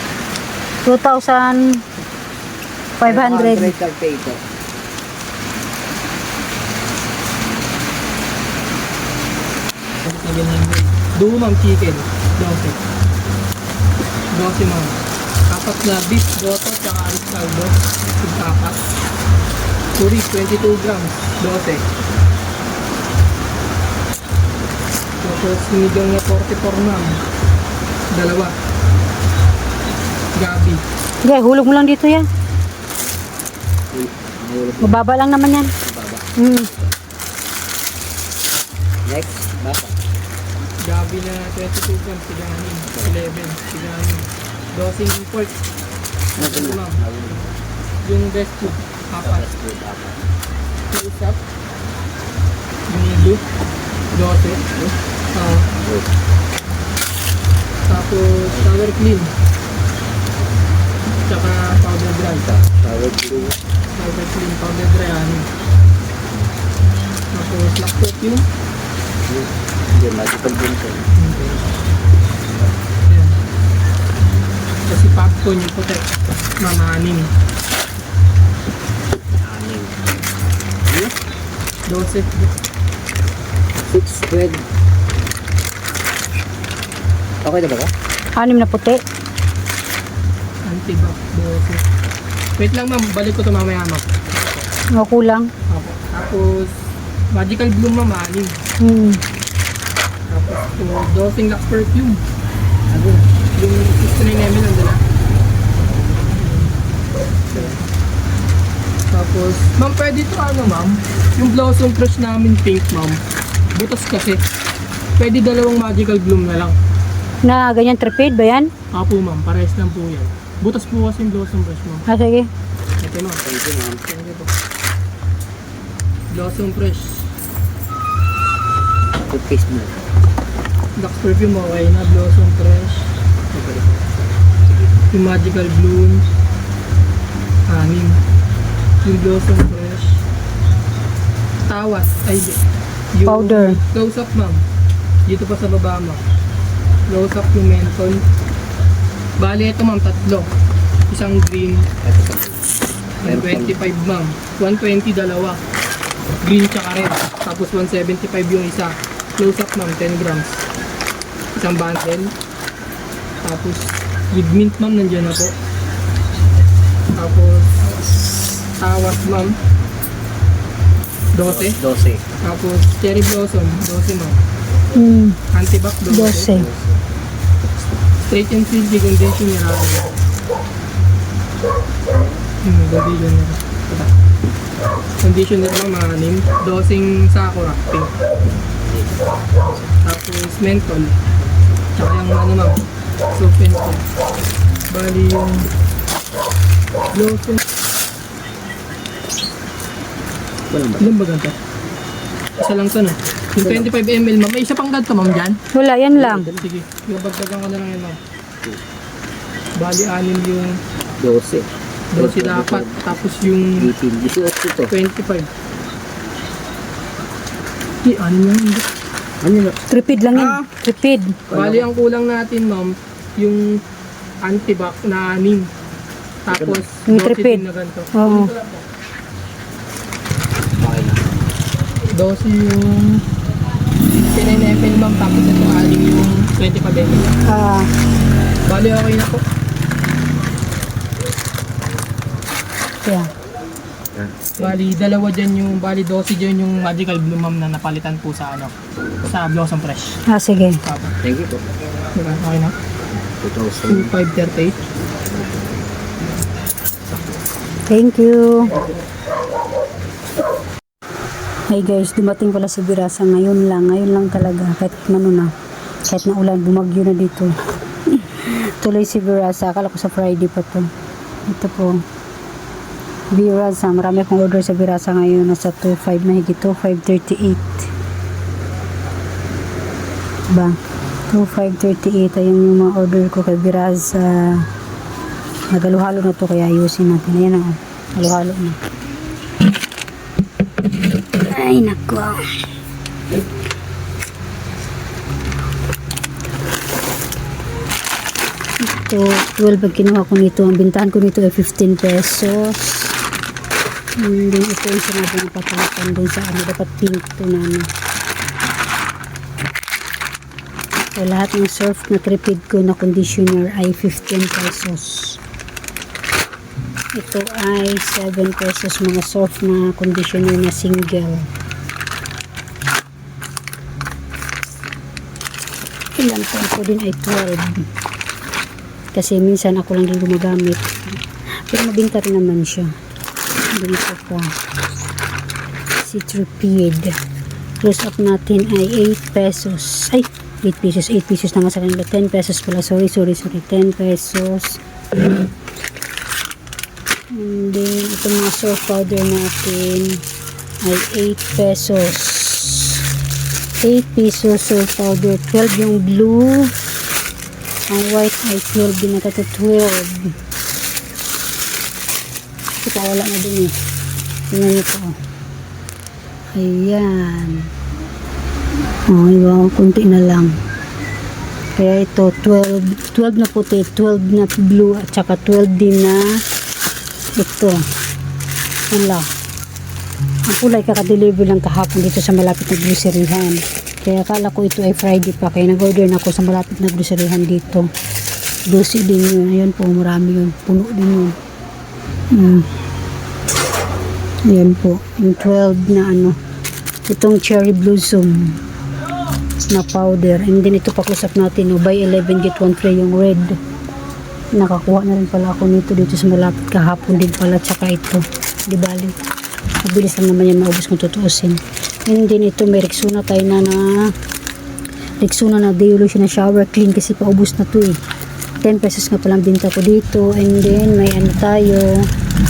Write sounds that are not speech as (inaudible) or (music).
2,500. 500 calculator. Duo ma'am chicken. 12. 12 ma'am. Apat na beef goto tsaka aris caldo. Yung apat. Turi, 22 grams. 12. Tapos sinigang na 44 ma'am. Dalawa. Gabi. Sige, hulog mo lang dito yan. Mababa lang naman yan. baba. Hmm. Next, baba. Gabi na 22 grams. Siganin. 11. Siganin. 12 import. Ma'am. Mahulog. Yung best food. Apat. Good, baba. Close up. Yung blue. 12. Ah, Good. tapos sour clean. Tsaka powder dry. Sour blue. Powder clean, powder dry. Ano. Tapos black perfume. Hindi, magical bunso. Ayan. Kasi popcorn yung puti. Mamanin. Anim. 12. 6, 12. Okay na ba ka? Anim na puti. Antibac. 12. Wait lang ma'am. Balik ko to mamaya ma'am. O kulang. Opo. Tapos magical bloom ma'am. Anim. Hmm. Tapos to dosing lac perfume. Ano? Yung 69 ml nandun na. Tapos, ma'am, pwede to ano, ma'am? Yung blossom crush namin pink, ma'am. Butas kasi. Pwede dalawang magical bloom na lang. Na ganyan tripid ba yan? Apo, ma'am. Parehas lang po yan. Butas po kasi yung blossom crush, ma'am. Ah, sige. Ito, ma'am. Thank you, ma'am. Thank you po. Blossom crush. Toothpaste mo. Lux perfume, okay na. Blossom crush. Yung magical bloom. Anim. Yung blossom fresh. Tawas. Ay. Yung Powder. Close up, ma'am. Dito pa sa baba, ma'am. Close up yung menthol. Bali, ito, ma'am, tatlo. Isang green. Ito sa 125, ma'am. 120, dalawa. Green tsaka red. Tapos 175 yung isa. Close up, ma'am, 10 grams. Isang bundle. Tapos, with mint, ma'am, nandiyan na po. Tapos, tawas, ma'am. 12. 12. Tapos, cherry blossom, 12, ma'am. Hmm. Antibac, 12. 12. Straight and silky conditioner. Hmm, conditioner. Ito. Conditioner naman, mga anim. Dosing sakura, pink. Tapos menthol. Tsaka yung ano ma'am, soap pencil. Bali yung lotion. Ilan ba ganito? Isa lang to no? Yung 25 ml ma'am. May isa pang ganito ma'am dyan? Wala, yan lang. Sige, yung bagdagan ko na lang yun ma'am. Bali anim yung 12. dosi dapat. Tapos yung 18. 18 to. 25. Di, ano yan? Ano na? Tripid lang yan. Ah. Tripid. Bali, ang kulang natin, ma'am, yung antibac na anim. Tapos, Yung dosi tripid. din na ganito. Oo. Okay na. Dosi yung 10 ml, ma'am. Tapos ito anim yung 25 ml. Ah, Bali, okay na po. yeah. Bali, dalawa dyan yung, bali, dosi dyan yung magical blue, ma'am, na napalitan po sa, ano, sa Blossom Fresh. Ah, sige. Thank you po. diba? Okay na? 2,000. 2538. Thank you. Hey guys, dumating pala si Birasa ngayon lang. Ngayon lang talaga. Kahit ano na. Kahit na ulan, bumagyo na dito. (laughs) Tuloy si Birasa. Akala ko sa Friday pa to. Ito po. Birasa. Marami akong order sa Birasa ngayon. Nasa 2.5 na higit. 2.538. Ba? 2.538. Ayun yung mga order ko kay Birasa. Nagalo-halo na to kaya ayusin natin. Ayan na. oh. Halo-halo na. Ay, nako. Ito, 12 ang kinuha ko nito. Ang bintahan ko nito ay 15 pesos. And then ito yung sinabi ng papalitan din sa ano. Dapat pink to na ano. So, lahat ng surf na tripid ko na conditioner ay 15 pesos. Ito ay 7 pesos mga surf na conditioner na single. Ilan po ako din ay 12. Kasi minsan ako lang din gumagamit. Pero mabinta rin naman siya. Dito pa. Citripede. Close up natin ay 8 pesos. Ay, 8 pesos. 8 pesos na nga sa kanila. 10 pesos pala. Sorry, sorry, sorry. 10 pesos. And then, itong mga surf powder natin ay 8 pesos. 8 pesos surf powder. 12 yung blue. Ang white ay 12 din natin. 12. Ito pa wala na din eh. Tingnan niyo po. Ayan. Oh, iba, kunti na lang. Kaya ito, 12, 12 na puti, 12 na blue, at saka 12 din na ito. Wala. Ang pula ay kakadeliver lang kahapon dito sa malapit na groceryhan. Kaya akala ko ito ay Friday pa. Kaya nag-order na ako sa malapit na groceryhan dito. Dosi din yun. Ayan po, marami yun. Puno din yun. Mm. Ayan po. Yung 12 na ano. Itong cherry blossom na powder. And then ito pakusap natin. No, buy 11 get 1 free yung red. Nakakuha na rin pala ako nito dito sa malapit kahapon din pala. Tsaka ito. Di bali. Mabilis lang naman yan maubos kung tutuusin. And then ito may Rexona tayo na na Rexona na Day Lotion na shower clean kasi paubos na to eh. 10 pesos nga palang binta ko dito. And then may ano tayo.